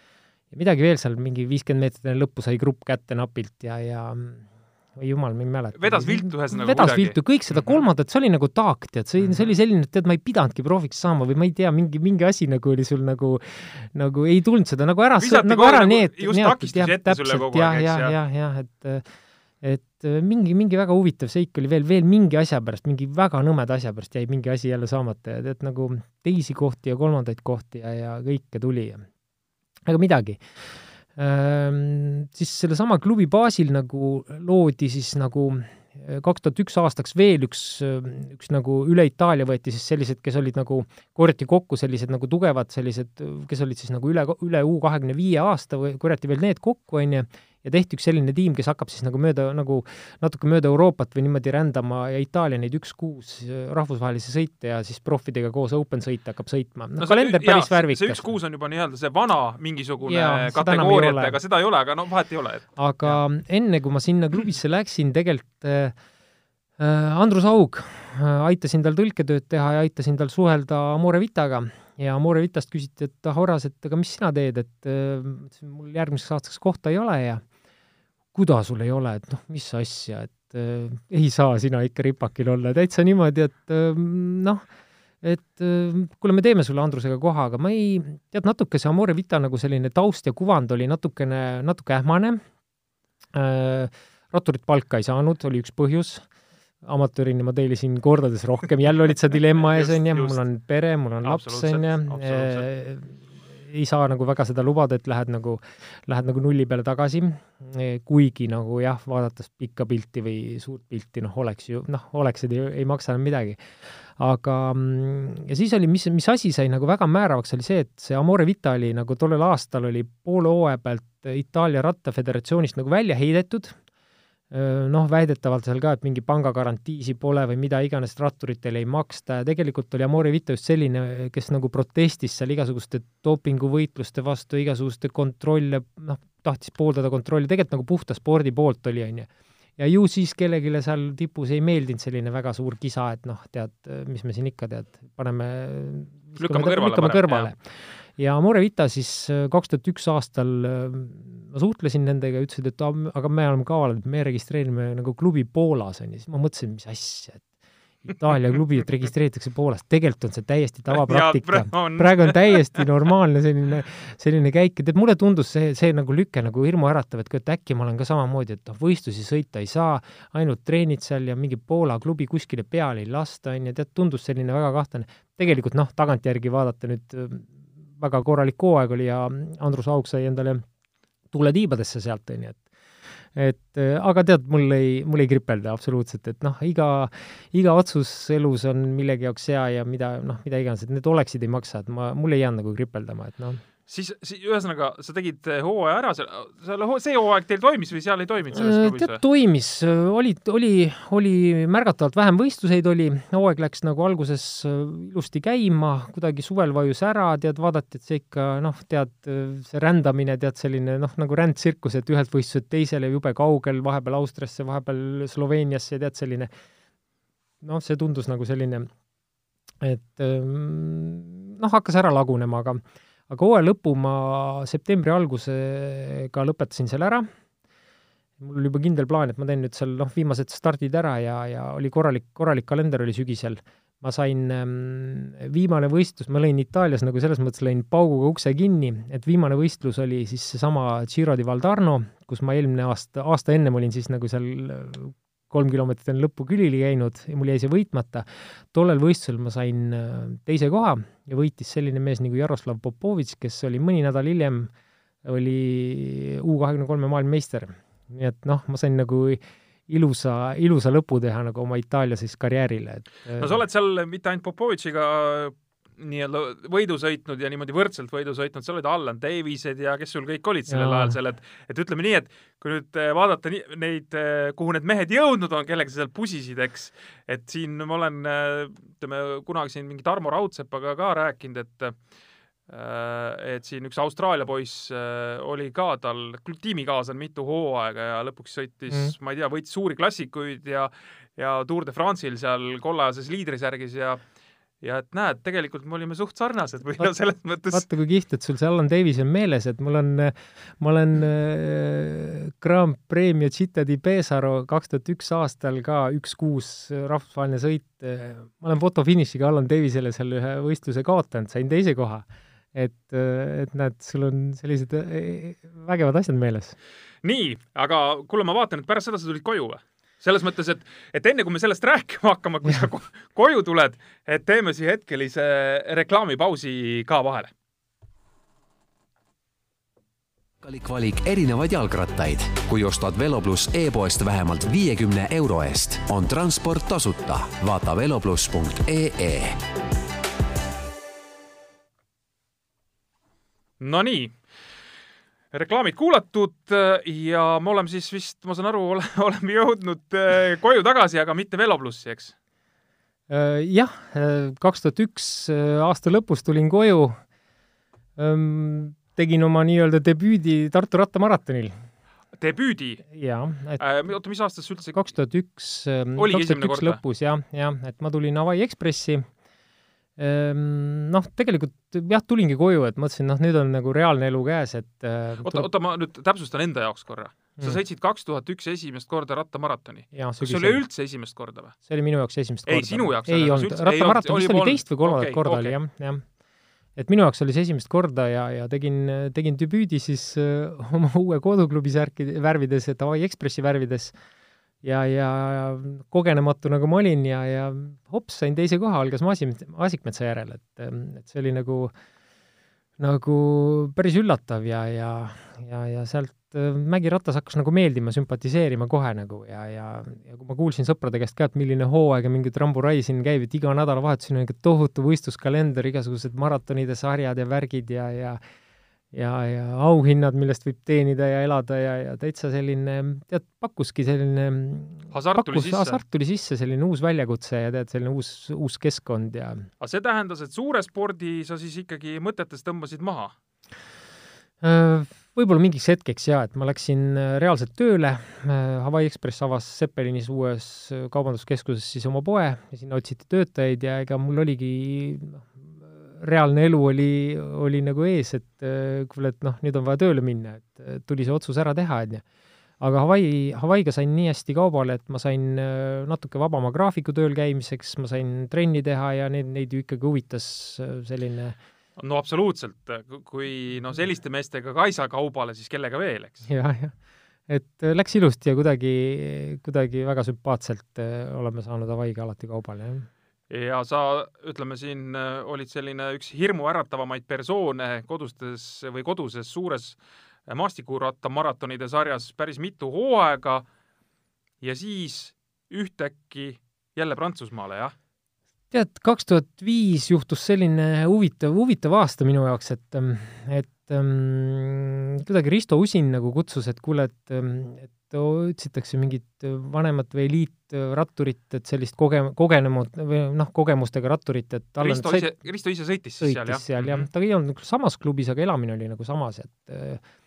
ja midagi veel seal, mingi viiskümmend meetrit enne lõppu sai grupp kätte napilt ja, ja oi jumal, ma ei mäleta. vedas viltu ühesõnaga vedas kuidagi. viltu, kõik seda kolmandat, see oli nagu taak, tead, see, see oli selline, et tead, ma ei pidanudki profiks saama või ma ei tea, mingi, mingi asi nagu oli sul nagu, nagu ei tulnud seda nagu ära, nagu ära nagu neet-, just takistusi ette sulle kogu jah, eks, jah, jah. jah, jah, et et mingi, mingi väga huvitav seik oli veel, veel mingi asja pärast, mingi väga nõmeda asja pärast jäi mingi asi jälle saamata ja tead, nagu teisi kohti ja kolmandaid kohti ja, ja kõike tuli ja aga midagi siis sellesama klubi baasil nagu loodi siis nagu kaks tuhat üks aastaks veel üks, üks nagu üle Itaalia võeti siis sellised, kes olid nagu, korjati kokku sellised nagu tugevad sellised, kes olid siis nagu üle, üle U kahekümne viie aasta või korjati veel need kokku, on ju, ja tehti üks selline tiim, kes hakkab siis nagu mööda, nagu natuke mööda Euroopat või niimoodi rändama ja Itaalia neid üks kuus rahvusvahelisi sõite ja siis proffidega koos open sõite hakkab sõitma. noh, kalender päris värvikas. see üks kuus on juba nii-öelda see vana mingisugune kategooriatega, seda ei ole, aga no vahet ei ole, et aga enne, kui ma sinna klubisse läksin, tegelikult äh, äh, Andrus Haug äh, aitasin tal tõlketööd teha ja aitasin tal suhelda Amore Vitaga ja Amore Vitast küsiti, et ah, Horas, et aga mis sina teed, et äh, mul järgmiseks aastaks kohta ei ole ja kuidas sul ei ole, et noh, mis asja, et äh, ei saa sina ikka ripakil olla, täitsa niimoodi, et äh, noh, et äh, kuule, me teeme sulle Andrusega koha, aga ma ei, tead, natuke see Amore Vita nagu selline taust ja kuvand oli natukene, natuke ähmane äh,. ratturit palka ei saanud, oli üks põhjus. amatöörina ma teenisin kordades rohkem, jälle olid sa dilemma ees, onju, mul on pere, mul on laps, onju. Ei saa nagu väga seda lubada, et lähed nagu, lähed nagu nulli peale tagasi. kuigi nagu jah, vaadates pikka pilti või suurt pilti, noh, oleks ju, noh, oleksid ei, ei maksa enam midagi aga mm, ja siis oli, mis, mis asi sai nagu väga määravaks, oli see, et see Amore Vita oli nagu tollel aastal oli poole hooaja pealt Itaalia rattaföderatsioonist nagu välja heidetud. Noh, väidetavalt seal ka, et mingi pangagarantiisi pole või mida iganes ratturitele ei maksta ja tegelikult oli Amore Vita just selline, kes nagu protestis seal igasuguste dopinguvõitluste vastu, igasuguste kontrolle, noh, tahtis pooldada kontrolli, tegelikult nagu puhta spordi poolt oli, onju ja ju siis kellelegi seal tipus ei meeldinud selline väga suur kisa, et noh, tead, mis me siin ikka tead, paneme Lükkame kõrvale lükkame kõrvale. Ja Amore Vita siis äh, kaks tuhat üks aastal äh, ma suhtlesin nendega ütlesid, et "Aa, aga me oleme kavalad, me registreerime nagu klubi Poolas onju, siis ma mõtlesin, mis asja, et Itaalia klubi, et registreeritakse Poolas, tegelikult on see täiesti tavapraktika. Praegu on. Täiesti normaalne selline, selline käik. Ja tead, mulle tundus see, see nagu lüke nagu hirmuäratav, et kui- et äkki ma olen ka samamoodi, et noh, võistlusi sõita ei saa, ainult treenid seal ja mingi Poola klubi kuskile peale ei lasta, on ju, tead, tundus selline väga kahtlane. tegelikult noh, tagantjärgi vaadata nüüd väga korralik hooaeg oli ja Andrus Haug sai endale tule tiibadesse sealt, on ju, et et äh, aga tead, mul ei, mul ei kripelda absoluutselt, et noh, iga, iga otsus elus on millegi jaoks hea ja mida, noh, mida iganes, et need oleksid ei maksa, et ma, mul ei jäänud nagu kripeldama, et noh, siis, siis ühesõnaga sa tegid eh, hooaja ära seal, seal see hooaeg teil toimis või seal ei toiminud selles klubis tead, toimis, oli, oli, oli märgatavalt vähem võistluseid oli, hooaeg läks nagu alguses äh, ilusti käima, kuidagi suvel vajus ära, tead, vaadati, et see ikka noh, tead, see rändamine, tead, selline noh, nagu rändtsirkus, et ühelt võistluselt teisele jube kaugel, vahepeal Austriasse, vahepeal Sloveeniasse, tead, selline noh, see tundus nagu selline, et ähm, noh, hakkas ära lagunema, aga aga hooaja lõpu ma septembri algusega lõpetasin seal ära. mul oli juba kindel plaan, et ma teen nüüd seal noh, viimased stardid ära ja, ja oli korralik, korralik kalender oli sügisel. ma sain ähm, viimane võistlus, ma lõin Itaalias nagu selles mõttes lõin pauguga ukse kinni, et viimane võistlus oli siis seesama Giro di Valdarno, kus ma eelmine aasta, aasta ennem olin siis nagu seal kolm kilomeetrit enne lõppu külili käinud ja mul jäi see võitmata. tollel võistlusel ma sain äh, teise koha ja võitis selline mees nagu Jaroslav Popovitš, kes oli mõni nädal hiljem, oli U kahekümne kolme maailmameister. nii et noh, ma sain nagu ilusa, ilusa lõpu teha nagu oma Itaalia siis karjäärile, et no sa oled seal mitte ainult Popovitšiga nii-öelda võidu sõitnud ja niimoodi võrdselt võidu sõitnud, seal olid Allan Davised ja kes sul kõik olid sellel Jaa. ajal seal, et et ütleme nii, et kui nüüd eh, vaadata nii, neid, kuhu need mehed jõudnud on, kellega sa seal pusisid, eks, et siin ma olen, eh, ütleme, kunagi siin mingi Tarmo Raudsepaga ka rääkinud, et äh, et siin üks Austraalia poiss äh, oli ka tal tiimikaaslane mitu hooaega ja lõpuks sõitis mm., ma ei tea, võitis suuri klassikuid ja ja Tour de France'il seal kollases liidrisärgis ja ja et näed, tegelikult me olime suht sarnased või no selles mõttes vaata, kui kihvt, et sul see Allan Davis on meeles, et mul on, ma olen äh, Grand Premio Città di Pesaro kaks tuhat üks aastal ka üks kuus rahvusvaheline sõit äh,, ma olen fotofinišiga Allan Davisele seal ühe võistluse kaotanud, sain teise koha. et, äh, et näed, sul on sellised äh, vägevad asjad meeles. nii, aga kuule, ma vaatan, et pärast seda sa tulid koju või? Selles mõttes, et, et enne kui me sellest rääkima hakkame, kui sa ko koju tuled, et teeme siia hetkelise reklaamipausi ka vahele. valik valik erinevaid jalgrattaid. kui ostad Velo pluss e-poest vähemalt viiekümne euro eest, on transport tasuta. vaata velopluss.ee. Nonii reklaamid kuulatud äh, ja me oleme siis vist, ma saan aru, oleme jõudnud äh, koju tagasi, aga mitte Velo plussi, eks? Äh, jah, kaks tuhat üks aasta lõpus tulin koju, ähm, tegin oma nii-öelda debüüdi Tartu rattamaratonil. debüüdi? jaa. oota, mis aastast see üldse? kaks tuhat üks, kaks tuhat üks lõpus jah, jah, et ma tulin Hawaii Ekspressi noh, tegelikult jah, tulingi koju, et mõtlesin, noh, nüüd on nagu reaalne elu käes, et äh, oota, oota, ma nüüd täpsustan enda jaoks korra. sa mm. sõitsid kaks tuhat üks esimest korda rattamaratoni. kas see oli üldse esimest korda või? see oli minu jaoks esimest korda. ei, sinu jaoks ei olnud, rattamaraton vist oli teist või kolmandat okay, korda okay. oli jah, jah. et minu jaoks oli see esimest korda ja, ja tegin, tegin debüüdi siis äh, oma uue koduklubi särki värvides, et Hawaii Ekspressi värvides äh, ja, ja kogenematu nagu ma olin ja, ja hops, sain teise koha, algas Maasi-, Maasikmetsa järel, et, et see oli nagu, nagu päris üllatav ja, ja, ja, ja sealt äh, mägiratas hakkas nagu meeldima, sümpatiseerima kohe nagu ja, ja, ja kui ma kuulsin sõprade käest ka, et milline hooaeg ja mingid ramburai siin käib, et iga nädalavahetusel on ikka tohutu võistluskalender, igasugused maratonide sarjad ja värgid ja, ja ja, ja auhinnad, millest võib teenida ja elada ja, ja täitsa selline, tead, pakkuski selline hasart tuli sisse? hasart tuli sisse, selline uus väljakutse ja tead, selline uus, uus keskkond ja aga see tähendas, et suure spordi sa siis ikkagi mõtetes tõmbasid maha? Äh, võib-olla mingiks hetkeks jaa, et ma läksin äh, reaalselt tööle, äh, Hawaii Express avas Zeppelinis uues kaubanduskeskuses siis oma poe ja sinna otsiti töötajaid ja ega mul oligi noh, reaalne elu oli, oli nagu ees, et äh, kuule, et noh, nüüd on vaja tööle minna, et tuli see otsus ära teha, onju. aga Hawaii, Hawaiiga sain nii hästi kaubale, et ma sain äh, natuke vabama graafiku tööl käimiseks, ma sain trenni teha ja neid, neid ju ikkagi huvitas äh, selline no absoluutselt, kui noh, selliste meestega ka ei saa kaubale, siis kellega veel, eks ja,. jah, jah. et läks ilusti ja kuidagi, kuidagi väga sümpaatselt oleme saanud Hawaiiga alati kaubale, jah ja sa, ütleme siin, äh, olid selline üks hirmuäratavamaid persoone kodustes või koduses suures äh, maastikuratta-maratonide sarjas päris mitu hooaega ja siis ühtäkki jälle Prantsusmaale, jah? tead, kaks tuhat viis juhtus selline huvitav, huvitav aasta minu jaoks, et, ähm, et um, kuidagi Risto Usin nagu kutsus, et kuule, et, ähm, et otsitakse mingit vanemat või eliitratturit, et sellist koge-, kogenemut või noh, kogemustega ratturit, et Risto ise, Risto ise sõitis siis seal, jah? seal jah mm, -hmm. ta ei olnud nagu samas klubis, aga elamine oli nagu samas, et